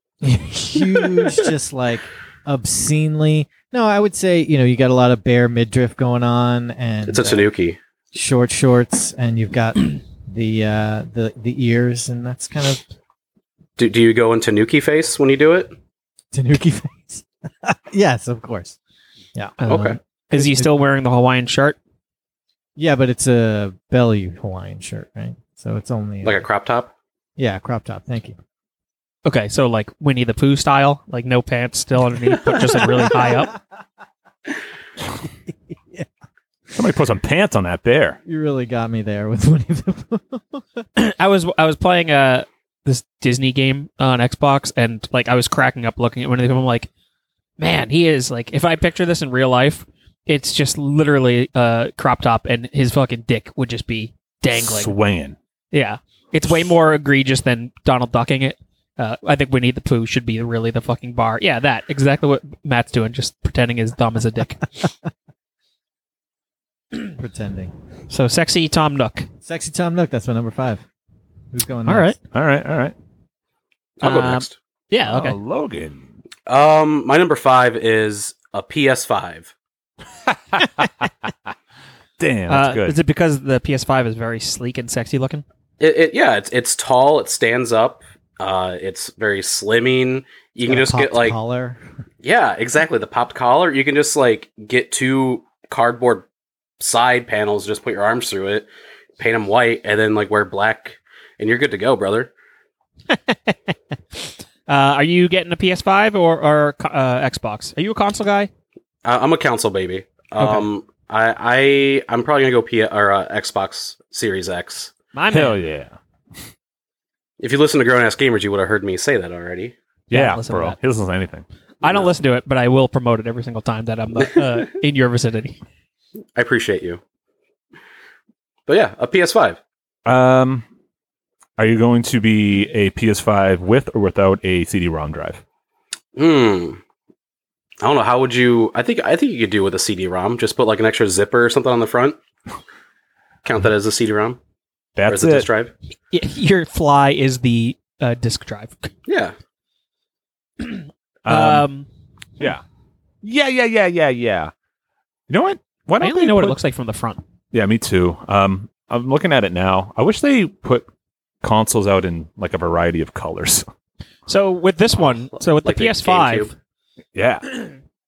huge, just like obscenely. No, I would say you know you got a lot of bare midriff going on, and It's a uh, Tanuki. short shorts, and you've got the uh, the the ears, and that's kind of Do, do you go in Tanuki face when you do it? Tanuki face. yes, of course. Um, Okay. Is he It- still wearing the Hawaiian shirt? Yeah, but it's a belly Hawaiian shirt, right? So it's only Like a crop top? yeah crop top. Thank you. Okay, so like Winnie the Pooh style, like no pants still underneath, but just like really high up. Somebody put some pants on that bear. You really got me there with Winnie the Pooh. I was I was playing uh this Disney game on Xbox, and like I was cracking up looking at one of them. I'm like, man, he is like. If I picture this in real life, it's just literally uh crop top, and his fucking dick would just be dangling. Swinging. Yeah, it's way more egregious than Donald ducking it. Uh, I think Winnie the Pooh should be really the fucking bar. Yeah, that exactly what Matt's doing, just pretending his thumb is a dick. Pretending. So sexy Tom Nook. Sexy Tom Nook. That's my number five. Who's going? All Next? right. All right, all right. I'll go Um, next. Yeah. Okay. Oh, Logan. Um, my number five is a PS5. Damn, that's Uh, good. Is it because the PS5 is very sleek and sexy looking? It, it yeah, it's it's tall. It stands up. Uh, it's very slimming. You can Got a just get popped like collar. yeah, exactly the popped collar. You can just like get two cardboard side panels, just put your arms through it, paint them white, and then like wear black, and you're good to go, brother. Uh, are you getting a PS5 or, or uh, Xbox? Are you a console guy? I, Uh, I'm a console baby. Um, I I I'm probably gonna go P or uh, Xbox Series X. My Hell man. yeah. If you listen to grown ass gamers, you would have heard me say that already. Yeah, listen to bro. that. He doesn't say anything. I don't listen to it, but I will promote it every single time that I'm uh, in your vicinity. I appreciate you. But yeah, a PS5. Um, are you going to be a PS5 with or without a CD-ROM drive? Hmm. I don't know. How would you? I think I think you could do with a CD-ROM. Just put like an extra zipper or something on the front. Count that as a CD-ROM or That's as a disk it. drive. Y- Your fly is the uh, disk drive. Yeah. Um, um, yeah, yeah, yeah, yeah, yeah, yeah. You know what? Why I don't only they know what it put- looks like from the front. Yeah, me too. Um, I'm looking at it now. I wish they put consoles out in like a variety of colors. So with this one, so with Like the the PS5, GameCube. yeah,